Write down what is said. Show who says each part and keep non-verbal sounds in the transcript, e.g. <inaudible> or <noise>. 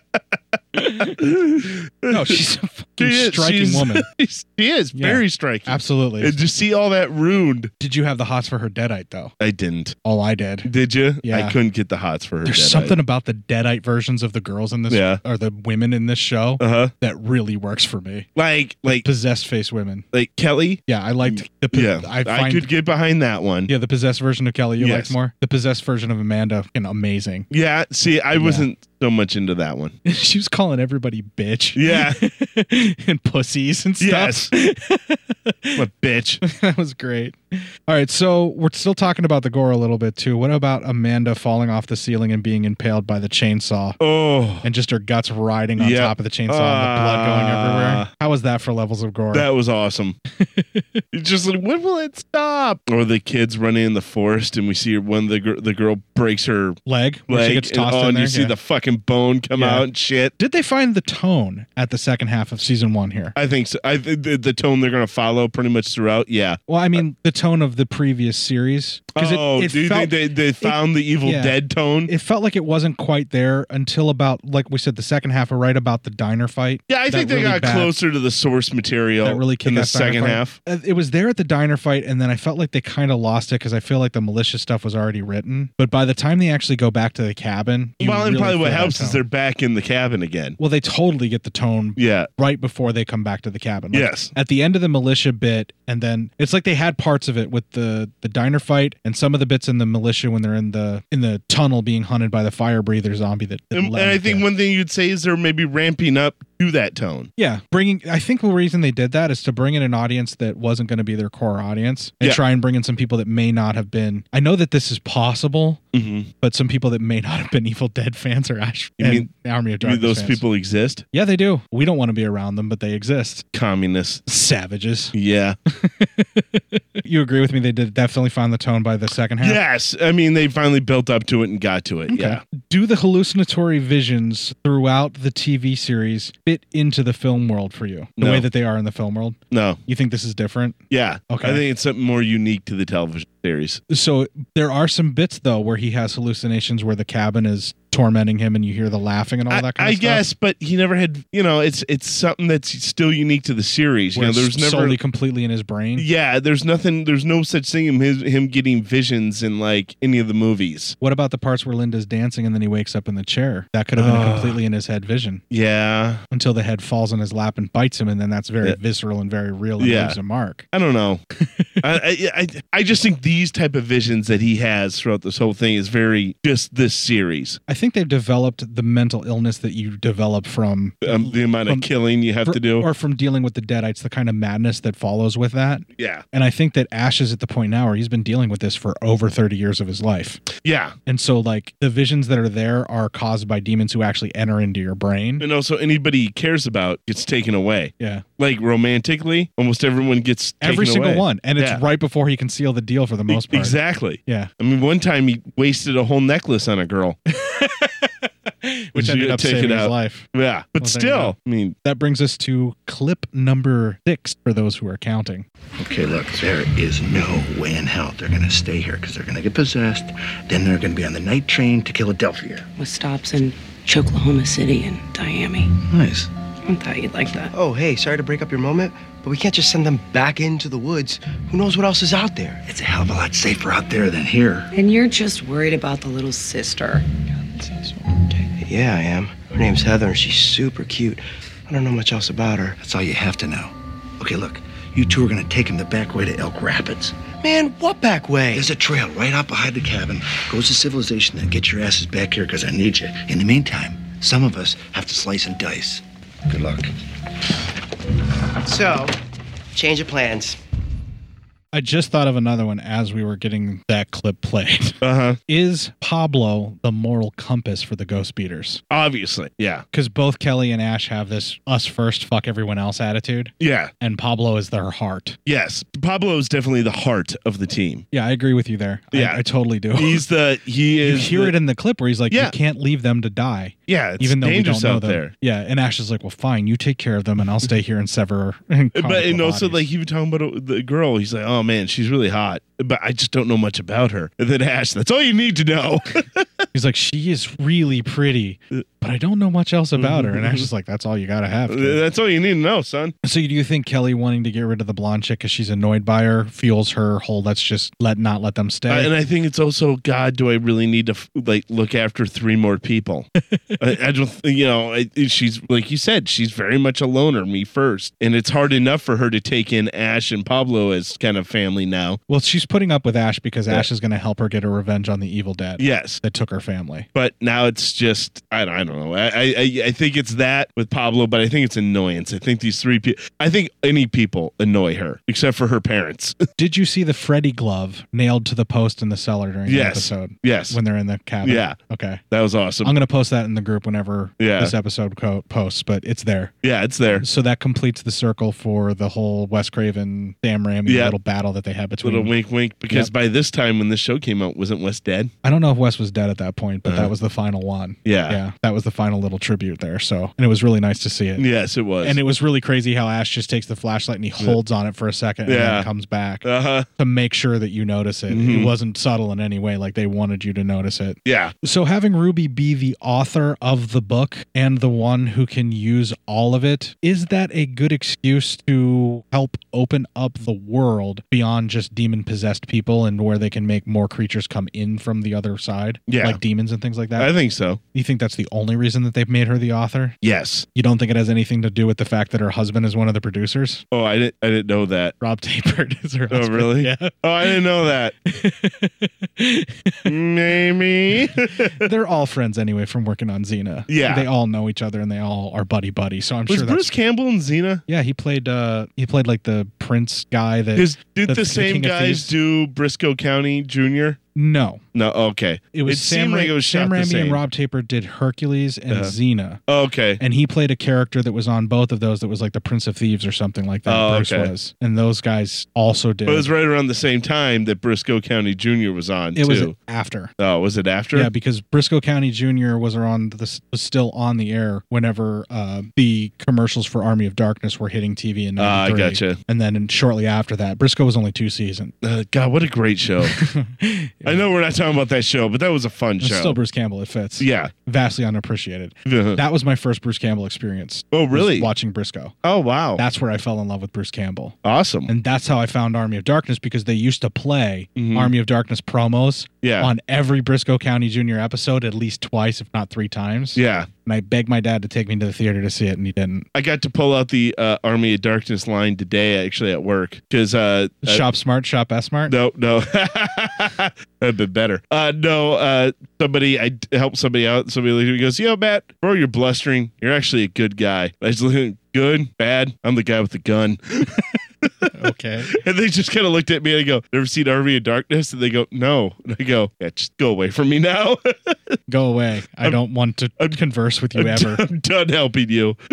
Speaker 1: <laughs> no, she's a fucking
Speaker 2: <laughs> <laughs> She is-
Speaker 1: striking
Speaker 2: she's-
Speaker 1: woman.
Speaker 2: she is very striking.
Speaker 1: Absolutely.
Speaker 2: And to see all that ruined.
Speaker 1: Did you have the hots for her deadite though?
Speaker 2: <laughs> I didn't.
Speaker 1: Oh, I did.
Speaker 2: Did you?
Speaker 1: Yeah.
Speaker 2: I couldn't get the hots for her.
Speaker 1: There's
Speaker 2: Deadite.
Speaker 1: something about the deadite versions of the girls in this
Speaker 2: Yeah.
Speaker 1: or the women in this show
Speaker 2: Uh-huh.
Speaker 1: that really works for me.
Speaker 2: like like
Speaker 1: possessed face women.
Speaker 2: Like Kelly?
Speaker 1: Yeah, I liked the
Speaker 2: yeah.
Speaker 1: I
Speaker 2: I,
Speaker 1: find-
Speaker 2: could get behind that one.
Speaker 1: Yeah, the possessed version of Kelly you
Speaker 2: Yes.
Speaker 1: liked more. The possessed version of Amanda, and amazing.
Speaker 2: Yeah, see, I wasn't so much into that one.
Speaker 1: <laughs> she was calling everybody bitch.
Speaker 2: Yeah.
Speaker 1: <laughs> and pussies and <laughs>
Speaker 2: Yes.
Speaker 1: stuff.
Speaker 2: what bitch.
Speaker 1: <laughs> that was great. All right, so we're still talking about the gore a little bit too. What about Amanda falling off the ceiling and being impaled by the chainsaw?
Speaker 2: Oh.
Speaker 1: And just her guts riding on
Speaker 2: Yep.
Speaker 1: top of the chainsaw and the blood going everywhere.
Speaker 2: Ah.
Speaker 1: How was that for levels of gore?
Speaker 2: That
Speaker 1: <laughs>
Speaker 2: was awesome. It's just like, when will it stop? Or the kids running in the forest, and we see one of the gir- the girl breaks her
Speaker 1: Leg, where
Speaker 2: leg,
Speaker 1: she gets
Speaker 2: and,
Speaker 1: tossed
Speaker 2: oh,
Speaker 1: in
Speaker 2: and
Speaker 1: there,
Speaker 2: you see
Speaker 1: yeah.
Speaker 2: the fucking bone come
Speaker 1: Yeah.
Speaker 2: out and shit.
Speaker 1: Did they find the tone at the second half of season one here?
Speaker 2: I think so. I th- the, the tone they're gonna follow pretty much throughout. Yeah.
Speaker 1: Well, I mean, the tone of the previous series. 'Cause it-
Speaker 2: Oh,
Speaker 1: it
Speaker 2: do you
Speaker 1: felt-
Speaker 2: think they, they found the Evil
Speaker 1: yeah.
Speaker 2: Dead tone?
Speaker 1: It felt like it wasn't quite there until about, like we said, the second half, or right about the diner fight.
Speaker 2: Yeah, I
Speaker 1: That
Speaker 2: think they
Speaker 1: really
Speaker 2: got
Speaker 1: bad-
Speaker 2: closer to the source material
Speaker 1: That really
Speaker 2: in the
Speaker 1: kick-ass diner
Speaker 2: second
Speaker 1: fight.
Speaker 2: half.
Speaker 1: Uh, It was there at the diner fight, and then I felt like they kind of lost it because I feel like the malicious stuff was already written. But by the time they actually go back to the cabin, you
Speaker 2: Well, and
Speaker 1: really
Speaker 2: probably
Speaker 1: feel
Speaker 2: what
Speaker 1: that
Speaker 2: helps is
Speaker 1: tone.
Speaker 2: they're back in the cabin again.
Speaker 1: well, they totally get the tone
Speaker 2: Yeah.
Speaker 1: right before they come back to the cabin. Like,
Speaker 2: Yes.
Speaker 1: At the end of the militia bit, and then it's like they had parts of it with the the diner fight and some of the bits in the militia when they're in the in the tunnel being hunted by the fire breather zombie that, that
Speaker 2: And, and
Speaker 1: led
Speaker 2: I think one thing you'd say is they're maybe ramping up to that tone.
Speaker 1: Yeah, bringing. I think the reason they did that is to bring in an audience that wasn't going to be their core audience, and
Speaker 2: Yeah.
Speaker 1: try and bring in some people that may not have been. I know that this is possible, but some people that may not have been Evil Dead fans or Ash
Speaker 2: Mm-hmm. You
Speaker 1: and
Speaker 2: mean-
Speaker 1: Army of
Speaker 2: Do
Speaker 1: Darkness.
Speaker 2: those
Speaker 1: fans.
Speaker 2: people exist?
Speaker 1: Yeah, they do. We don't want to be around them, but they exist.
Speaker 2: Communists.
Speaker 1: Savages. <laughs>
Speaker 2: Yeah.
Speaker 1: You agree with me? They did definitely find the tone by the second half.
Speaker 2: Yes. I mean, they finally built up to it and got to it.
Speaker 1: Okay.
Speaker 2: Yeah.
Speaker 1: Do the hallucinatory visions throughout the TV series fit into the film world for you? The
Speaker 2: No.
Speaker 1: way that they are in the film world?
Speaker 2: No.
Speaker 1: You think this is different?
Speaker 2: Yeah.
Speaker 1: Okay.
Speaker 2: I think it's something more unique to the television theories.
Speaker 1: So there are some bits though where he has hallucinations where the cabin is tormenting him and you hear the laughing and all that kind
Speaker 2: I
Speaker 1: of stuff.
Speaker 2: guess, but he never had. You know, it's it's something that's still unique to the series. You
Speaker 1: Where
Speaker 2: know, there was
Speaker 1: it's
Speaker 2: never
Speaker 1: solely completely in his brain.
Speaker 2: Yeah, there's nothing. There's no such thing in his, him getting visions in like any of the movies.
Speaker 1: What about the parts where Linda's dancing and then he wakes up in the chair? That could have been
Speaker 2: Ugh.
Speaker 1: completely in his head vision
Speaker 2: Yeah,
Speaker 1: until the head falls on his lap and bites him, and then that's very
Speaker 2: Yeah.
Speaker 1: visceral and very real and
Speaker 2: Yeah.
Speaker 1: leaves a mark.
Speaker 2: I
Speaker 1: <laughs>
Speaker 2: don't know. I, I I I just think these type of visions that he has throughout this whole thing is very just this series.
Speaker 1: I think they've developed the mental illness that you develop from
Speaker 2: Um, the amount
Speaker 1: From-
Speaker 2: of killing you have
Speaker 1: fr-
Speaker 2: to do.
Speaker 1: or from dealing with the deadites, the kind of madness that follows with that.
Speaker 2: yeah,
Speaker 1: And I think that Ash is at the point now where he's been dealing with this for over 30 years of his life.
Speaker 2: yeah.
Speaker 1: And so, like, the visions that are there are caused by demons who actually enter into your brain.
Speaker 2: And also, anybody he cares about gets taken away.
Speaker 1: Yeah.
Speaker 2: Like romantically, almost everyone gets taken
Speaker 1: Every single
Speaker 2: away.
Speaker 1: one. And it's
Speaker 2: Yeah. E,
Speaker 1: right before he can seal the deal for the most part.
Speaker 2: Exactly.
Speaker 1: Yeah.
Speaker 2: I mean, one time he wasted a whole necklace on a girl,
Speaker 1: <laughs> Which ended up saving his life.
Speaker 2: Yeah,
Speaker 1: Well, there
Speaker 2: but
Speaker 1: you
Speaker 2: still,
Speaker 1: go.
Speaker 2: I mean,
Speaker 1: That brings us to clip number six for those who are counting.
Speaker 3: Okay, look, there is no way in hell they're gonna stay here because they're gonna get possessed. Then they're gonna be on the night train to Philadelphia.
Speaker 4: with stops in Oklahoma City and Miami.
Speaker 3: Nice.
Speaker 4: I thought you'd like that.
Speaker 5: Oh, hey, sorry to break up your moment, but we can't just send them back into the woods. Who knows what else is out there?
Speaker 3: It's a hell of a lot safer out there than here.
Speaker 4: And you're just worried about the little sister.
Speaker 5: Yeah, I am. Her name's Heather, and she's super cute. I don't know much else about her.
Speaker 3: That's all you have to know. Okay, look, you two are gonna take him the back way to Elk Rapids.
Speaker 5: Man, what back way?
Speaker 3: There's a trail right out behind the cabin. Goes to civilization, then get your asses back here because I need you. In the meantime, some of us have to slice and dice. Good luck.
Speaker 5: So, change of plans.
Speaker 1: I just thought of another one as we were getting that clip
Speaker 2: <laughs>
Speaker 1: played.
Speaker 2: Uh huh.
Speaker 1: Is Pablo the moral compass for the Ghost Beaters?
Speaker 2: obviously, yeah,
Speaker 1: Because both Kelly and Ash have this us first, fuck everyone else attitude.
Speaker 2: yeah,
Speaker 1: And Pablo is their heart.
Speaker 2: yes. Pablo is definitely the heart of the team.
Speaker 1: Yeah, I agree with you there. I-
Speaker 2: Yeah.
Speaker 1: I, totally do. <laughs>
Speaker 2: He's the he
Speaker 1: you
Speaker 2: is.
Speaker 1: hear
Speaker 2: the-
Speaker 1: it in the clip where he's like,
Speaker 2: Yeah.
Speaker 1: "You can't leave them to die."
Speaker 2: Yeah, it's
Speaker 1: even though we
Speaker 2: dangerous
Speaker 1: don't know
Speaker 2: out
Speaker 1: them.
Speaker 2: there.
Speaker 1: Yeah, and Ash is like, "Well, fine, you take care of them, and I'll stay here and sever." <laughs> And
Speaker 2: but and also like he was talking about the girl. He's like, oh man, she's really hot, but I just don't know much about her. And then Ash, that's all <laughs> you need to know.
Speaker 1: he's like, "She is really pretty, but I don't know much else about her." And Ash is like, "That's all you gotta have."
Speaker 2: <laughs>
Speaker 1: kid."
Speaker 2: that's all you need to know, son.
Speaker 1: So do you think Kelly wanting to get rid of the blonde chick because she's annoyed by her fuels her whole "let's just let not let them stay"?
Speaker 2: Uh, and I think it's also God. Do I really need to f- like look after three more <laughs> people? I, I don't. th- You know, I, she's like you said. She's very much a loner. Me first, and it's hard enough for her to take in Ash and Pablo as kind of family now.
Speaker 1: well, she's putting up with Ash because
Speaker 2: Yeah.
Speaker 1: Ash is going to help her get her revenge on the evil dead.
Speaker 2: Yes.
Speaker 1: that took her family.
Speaker 2: But now it's just I don't, I don't know. I, I I- I think it's that with Pablo, but I think it's annoyance. I think these three people. I think any people annoy her except for her parents.
Speaker 1: Did you see the Freddy glove nailed to the post in the cellar during the
Speaker 2: Yes.
Speaker 1: episode?
Speaker 2: Yes.
Speaker 1: When they're in the cabin.
Speaker 2: Yeah.
Speaker 1: Okay.
Speaker 2: that was awesome.
Speaker 1: I'm going to post that in the group whenever
Speaker 2: Yeah.
Speaker 1: this episode co- posts, but it's there.
Speaker 2: yeah, it's there.
Speaker 1: So that completes the circle for the whole Wes Craven, Sam Raimi
Speaker 2: Yeah.
Speaker 1: little battle that they had between.
Speaker 2: Little wink, wink. Because
Speaker 1: Yep.
Speaker 2: by this time, when this show came out, wasn't West dead?
Speaker 1: I don't know if Wes was dead at that point, but
Speaker 2: Uh-huh.
Speaker 1: that was the final one.
Speaker 2: Yeah.
Speaker 1: Yeah. That was the final little tribute there. So, and it was really nice to see it.
Speaker 2: Yes, it was.
Speaker 1: And it was really crazy how Ash just takes the flashlight and he
Speaker 2: Yeah.
Speaker 1: holds on it for a second and
Speaker 2: Yeah.
Speaker 1: then comes back
Speaker 2: Uh-huh.
Speaker 1: to make sure that you notice it.
Speaker 2: Mhm.
Speaker 1: It wasn't subtle in any way, like they wanted you to notice it.
Speaker 2: Yeah.
Speaker 1: So having Ruby be the author of the book and the one who can use all of it, is that a good excuse to help open up the world beyond just demon possessed people and where they can make more creatures come in from the other side?
Speaker 2: Yeah.
Speaker 1: Like demons and things like that?
Speaker 2: I think so.
Speaker 1: You think that's the only reason that they've made her the author?
Speaker 2: Yes.
Speaker 1: You don't think it has anything to do with the fact that her husband is one of the producers?
Speaker 2: Oh, I didn't. I didn't know that.
Speaker 1: Rob <laughs> Tapert is her
Speaker 2: Oh,
Speaker 1: husband.
Speaker 2: really?
Speaker 1: Yeah.
Speaker 2: Oh, I didn't know that. <laughs> Maybe.
Speaker 1: <laughs> They're all friends anyway from working on Xena.
Speaker 2: Yeah.
Speaker 1: They all know each other and they all are buddy buddy. So I'm
Speaker 2: was
Speaker 1: sure
Speaker 2: Bruce
Speaker 1: that's
Speaker 2: Campbell in Xena?
Speaker 1: Yeah, he played uh he played like the prince guy that
Speaker 2: Is did the,
Speaker 1: that's
Speaker 2: same
Speaker 1: King of
Speaker 2: guys
Speaker 1: Thieves.
Speaker 2: do Briscoe County Junior?
Speaker 1: No.
Speaker 2: No, okay.
Speaker 1: It was Sam,
Speaker 2: seemed
Speaker 1: Ra-
Speaker 2: like it was
Speaker 1: Sam
Speaker 2: shot the
Speaker 1: Raimi and
Speaker 2: same.
Speaker 1: Rob Taper did Hercules and
Speaker 2: Uh-huh.
Speaker 1: Xena.
Speaker 2: Okay.
Speaker 1: And he played a character that was on both of those that was like the Prince of Thieves or something like that.
Speaker 2: Oh,
Speaker 1: Bruce
Speaker 2: okay.
Speaker 1: was. And those guys also did.
Speaker 2: But it was right around the same time that Briscoe County Jr. was on
Speaker 1: It
Speaker 2: too.
Speaker 1: was after.
Speaker 2: Oh, was it after?
Speaker 1: Yeah, because Briscoe County Jr. was on this was still on the air whenever uh, the commercials for Army of Darkness were hitting TV in
Speaker 2: Ah, I
Speaker 1: 93.
Speaker 2: gotcha.
Speaker 1: And then in- shortly after that, Briscoe was only two seasons.
Speaker 2: Uh, God, what a great show!
Speaker 1: <laughs>
Speaker 2: I know we're not talking about that show, but that was a fun
Speaker 1: It's
Speaker 2: show.
Speaker 1: still Bruce Campbell. It fits.
Speaker 2: Yeah.
Speaker 1: Vastly
Speaker 2: <laughs>
Speaker 1: unappreciated.
Speaker 2: Uh-huh.
Speaker 1: That was my first Bruce Campbell experience.
Speaker 2: Oh,
Speaker 1: was
Speaker 2: really?
Speaker 1: Watching Briscoe.
Speaker 2: Oh, wow.
Speaker 1: That's where I fell in love with Bruce Campbell.
Speaker 2: Awesome.
Speaker 1: And that's how I found Army of Darkness because they used to play
Speaker 2: Mhm.
Speaker 1: Army of Darkness promos
Speaker 2: Yeah.
Speaker 1: on every Briscoe County Jr. episode at least twice, if not three times.
Speaker 2: Yeah.
Speaker 1: And I begged my dad to take me to the theater to see it, and he didn't.
Speaker 2: I got to pull out the uh, Army of Darkness line today, actually at work, because uh, uh,
Speaker 1: Shop smart, shop S smart.
Speaker 2: No, no, <laughs> that'd been better. Uh, no, uh, somebody I d- helped somebody out. Somebody looked at me and goes, "Yo, Matt, bro, you're blustering. You're actually a good guy." I was looking good, bad. I'm the guy with the gun. <laughs>
Speaker 1: okay.
Speaker 2: And they just kind of looked at me and I go, "Never seen Army of Darkness?" And they go, "No." And I go, "Yeah, just go away from
Speaker 1: <laughs>
Speaker 2: me now.
Speaker 1: Go away. I don't want to converse with you
Speaker 2: I'm
Speaker 1: ever.
Speaker 2: <laughs> done- I'm done helping you."